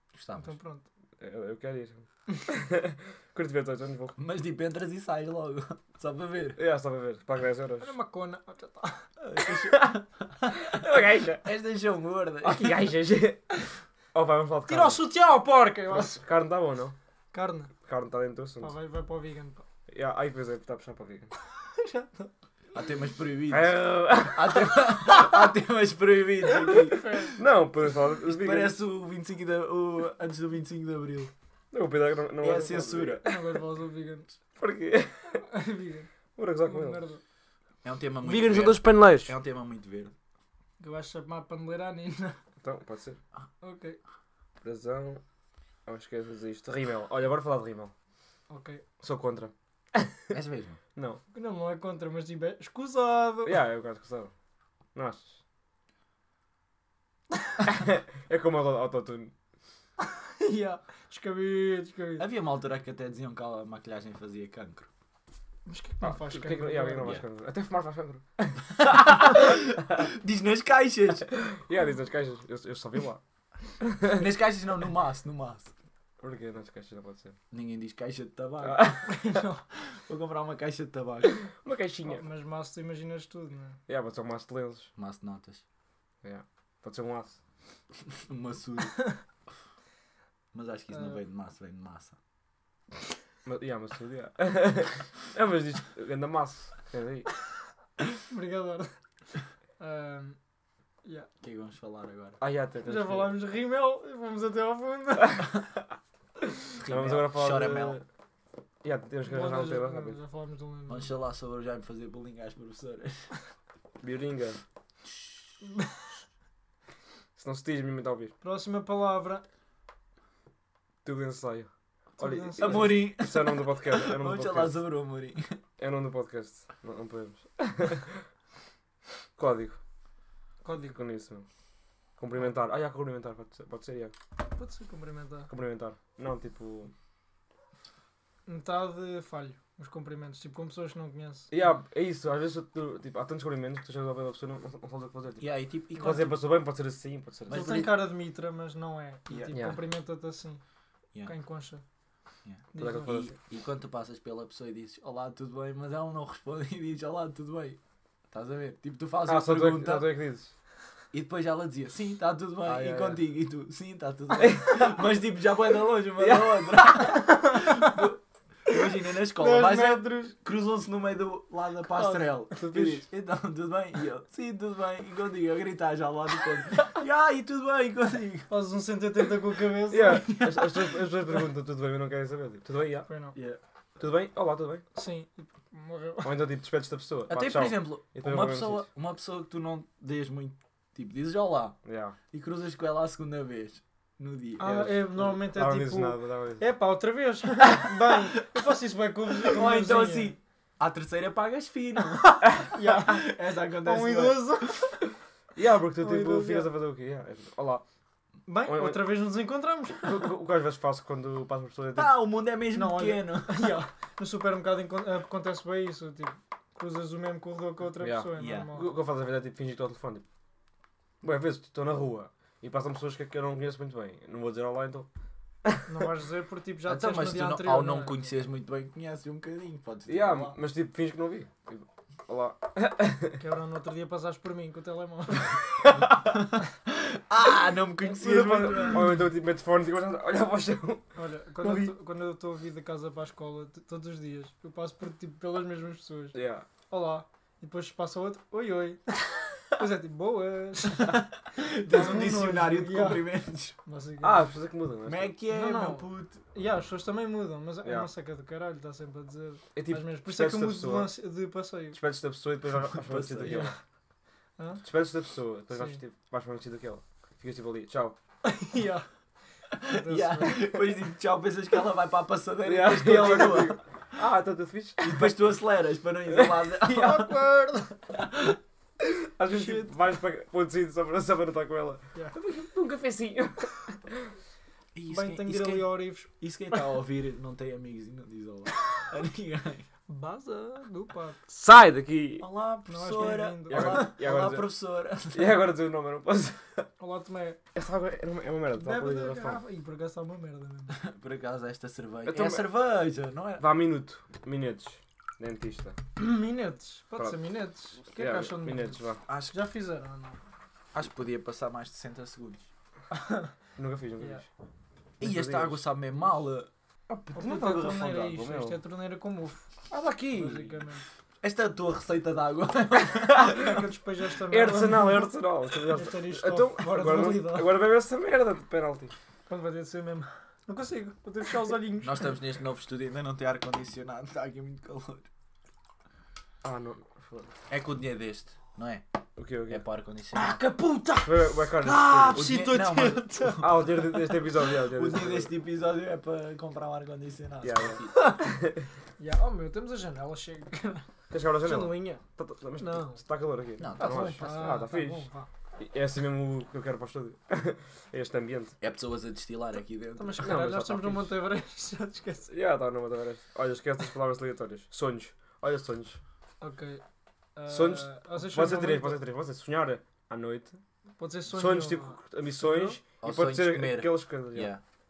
Gostavas. Então pronto. Eu, eu quero ir. Quando tiver 18 anos vou. Mas tipo, entras e sais logo. Só para ver. Já estava a ver, pago 10 euros. Olha uma cona. Ah, já tá. É uma gaja! Estas são gordas. Oh, que gajas! oh, vai, vamos falar de Tira o carne. sutiã, ó porca! Carne está bom, não? Carne. Carne está dentro do assunto. Pá, vai, vai para o vegan. Pá. E há- Ai, pois é, está a puxar para a vegan. Já tá. Há temas proibidos. Ah, Há, tema- há temas proibidos aqui. não, podemos falar dos vegan. Parece o 25 de... o... antes do 25 de Abril. Não, o Pedro não, não É a era- censura. Não gosto de falar sobre veganos. Porquê? vegan. Vou gozar com Uma ele. merda. É um tema muito Veganos verde. são todos paneleiros. É um tema muito verde. Eu acho chamar paneleira à Nina. Então, pode ser. Ok. Brasão. Não esqueças é isto. Rímel. Olha, bora falar de rímel. Ok. Sou contra. És mesmo? Não. Não, não é contra, mas tipo, é escusado. Yeah, eu gosto que sabe. Não achas? é como o autotune. yeah. Descabido, descabido. Havia uma altura que até diziam que a maquilhagem fazia cancro. Mas o que é que não faz Porquê ah, que não- cancro? yeah, não agora? faz cancro? Até fumar faz cancro. Diz nas caixas! Yeah, diz nas caixas. Eu, eu só vi lá. nas caixas não, no maço, no maço. Porquê nas caixas não pode ser? Ninguém diz caixa de tabaco. Ah, Vou comprar uma caixa de tabaco. uma caixinha. Oh, mas massa, tu imaginas tudo, não é? Yeah, pode ser um maço de lenços. Maço de notas. Yeah. Pode ser um aço. Uma surda. Mas acho que isso não Ah. vem de massa, vem de massa. Mas, yeah, mas tudo, yeah. é, mas diz anda maço. Quer dizer, Obrigado. Arda. Ahm, yeah. O que é que vamos falar agora? Ah, yeah, tem- temos Já que- falámos de rímel, vamos até ao fundo. Já vamos agora falar Chora de... mel. Já, temos que arranjar um tema já, rápido. já falámos de um lembro. Vamos falar sobre o Jaime fazer bullying às professoras. Bioringa. Se não se diz, mesmo está a ouvir. Próxima palavra. Tudo ensaio. Tudo Olha, ensaio. Amorim! Isso é o nome do podcast. É o nome Vamos do falar podcast. sobre o Amorim. É o nome do podcast. Não, não podemos. Código. Código. Fico nisso, meu. Cumprimentar. Ah, já, cumprimentar, pode ser, pode ser, já. Pode ser cumprimentar. Cumprimentar. Não, tipo. Metade falho. Os cumprimentos, tipo com pessoas que não conheço. Yeah, é isso, às vezes tu- tipo, há tantos cumprimentos que tu chegas ao pé da pessoa e não, não, não sabes o que fazer. Tipo, Yeah, e tipo, e pode quando, ser passou bem, pode ser assim, pode ser Mas Ele assim. por tem isso- cara de mitra, mas não é. E, Yeah. Tipo, Yeah. cumprimenta-te assim. Yeah. Cá em concha. Yeah. Diz Toda lá. aquela coisa. e, e quando tu passas pela pessoa e dizes Olá, tudo bem? Mas ela não responde e diz Olá, tudo bem? Estás a ver? Tipo, tu fazes Ah, a só tu é que- pergunta só tu é que dizes. e depois ela dizia Sim, está tudo bem. Ah, e yeah, contigo? E tu? Sim, está tudo bem. Mas tipo, já vai da longe uma da outra. Tu- Imagina na escola, Dez vais a- metros. cruzam-se no meio do lado da pastorela. Tu dizes, então, tudo bem? E eu, sim, tudo bem. E contigo, eu gritar já ao lado do canto. E ah, e tudo bem, e contigo. Fazes um 180 com a cabeça. Yeah, As as pessoas as pessoas perguntam tudo bem, mas não querem saber. Tipo, tudo bem, yeah. Pois não. Yeah. Tudo bem? Olá, tudo bem? Sim. e Morreu. Ou então tipo, despedes da pessoa. Pá, Até, por tchau. exemplo, E depois uma vai ao mesmo pessoa, sítio. uma pessoa que tu não dês muito, tipo, dizes olá Yeah. e cruzas com ela a segunda vez no dia. Ah, é, normalmente é Não dizes tipo. nada, não dizes. É pá, outra vez. bem, eu faço isso bem com o vizinho. Ou então vizinha. assim, à terceira pagas fino. assim. Yeah. Essa Há um É, acontece. bem. idoso. É. Yeah, porque tu Ou tipo, idoso, ficas yeah. a fazer o quê? Yeah, é tipo, Olá. Bem, Ou- ou- outra vez nos encontramos. O- O o que às vezes faço quando passo por pessoas é tipo, Tá, o mundo é mesmo Não, olha- pequeno. Yeah. No supermercado encon- eh, acontece bem isso, tipo, cruzas o mesmo corredor com outra Yeah. pessoa, é Yeah. normal. O que eu faço às vezes é tipo fingir que estou ao telefone. Tipo, Bem, às vezes estou na rua e passam pessoas que que eu não conheço muito bem. Não vou dizer olá então. Não vais dizer porque tipo, já então, disseste mas no tu dia não, anterior. ao não é? conheceres muito bem, conheces um bocadinho. Podes dizer Yeah, olá. mas tipo, finge que não vi. Tipo, olá. Que era no outro dia passaste por mim com o telemóvel. Ah, não me é conhecias muito bem. Ou então tipo, metes fones e começas a olhar para o chão. Olha, Não quando vi. eu tô- quando eu estou a vir da casa para a escola, t- todos os dias, eu passo por, tipo, pelas mesmas pessoas. Yeah. Olá. E depois passa outro, oi oi. Pois é, tipo, boas. Tens Dá um nojo. dicionário de Yeah. cumprimentos. Não sei o quê. Ah, as pessoas é que mudam. mas, Como é tipo, que é, Não, não. meu puto? Yeah, as pessoas também mudam, mas é Yeah. uma seca do caralho, está sempre a dizer. É tipo, mais menos. Por isso é que eu mudo despedes-te de, da pessoa. lance- de passeio. despedes da pessoa e depois vais vais para o vestido daquela. Hã? Despedes da pessoa, depois vais Sim. tipo, vais para o vestido daquela. Ficas tipo ali, tchau. Yeah. Acontece Yeah. bem. Depois digo tchau, pensas que ela vai para a passadeira Yeah, e e ela depois continua. contigo. Ah, então tu fixe. E depois tu aceleras para não ir do lado. E awkward! Às vezes tipo, vais para para o tecido só para, só para não estar com ela. Yeah. Um cafezinho. Isso Bem, quem- tenho que isso é- ir ali quem- ao Orives. isso quem está a ouvir não tem amigos e não diz olá a ninguém. Baza do parque. Sai daqui! Olá, professora. bem-vindo. E agora- Olá, e agora olá dizer- professora. E agora dizer o nome, eu não posso. Olá, Tomé. Essa água é uma, é uma merda, está Bebe polida da da fome. garrafa. Ih, por acaso está uma merda mesmo. Por acaso, esta cerveja. Então- é cerveja, não é? Vá, minuto. Minutos. Dentista. Minetes. Pode Pronto. ser Minetes. O que é que Yeah, acham de Minutos, Minetes? vá. Acho, Já fizeram, ou não? acho que podia passar mais de 60 segundos. Nunca fiz, nunca Yeah. fiz. E esta água sabe mesmo mal. Oh, não puta, está a torneira falar é de isto. água, Isto meu. é torneira com mofo, Olha Ah, aqui! basicamente. Esta é a tua receita de água. Como é que eu despejo esta É merda? artesanal, é artesanal. Este era isto. Então, Fora agora, de validade. agora bebe essa merda de penalti. Quando vai ter de ser mesmo? Não consigo. Vou ter de fechar os olhinhos. Nós estamos neste novo estúdio e ainda não tem ar-condicionado. Está aqui muito calor. Ah, não. Foda-se. É que o dinheiro deste, não é? O quê, o quê? É para ar-condicionado. Ah, Que puta! Vai- vai caro. Ah, O preciso de dinheiro- não, mas- 80! Ah, o dinheiro deste episódio. é, o dinheiro O dinheiro deste deste episódio é para comprar um ar-condicionado. Yeah, yeah. Yeah, Oh meu, temos a janela, chega. Queres quebrar a janela? Janelinha. Tá- tá- Mas Não. está calor aqui. Não, tá Tá bom, acho. pá, Ah, tá está bom, fixe. vá. É assim mesmo o que eu quero para o estúdio. É este ambiente. É pessoas a destilar aqui Então, dentro. mas Não, caralho, mas já nós estamos tá no fixe. Monte Everest, já te esqueci. Já está numa tarefa. Olha, esquece as palavras aleatórias. Sonhos. Olha, sonhos. Ok. Sonhos- Ah, vocês Pode ser sonham três, muito? pode ser três. Pode ser sonhar à noite. Pode ser sonho. Sonhos tipo ambições. Ou E pode sonhos ser de comer. aquelas coisas. já. Yeah.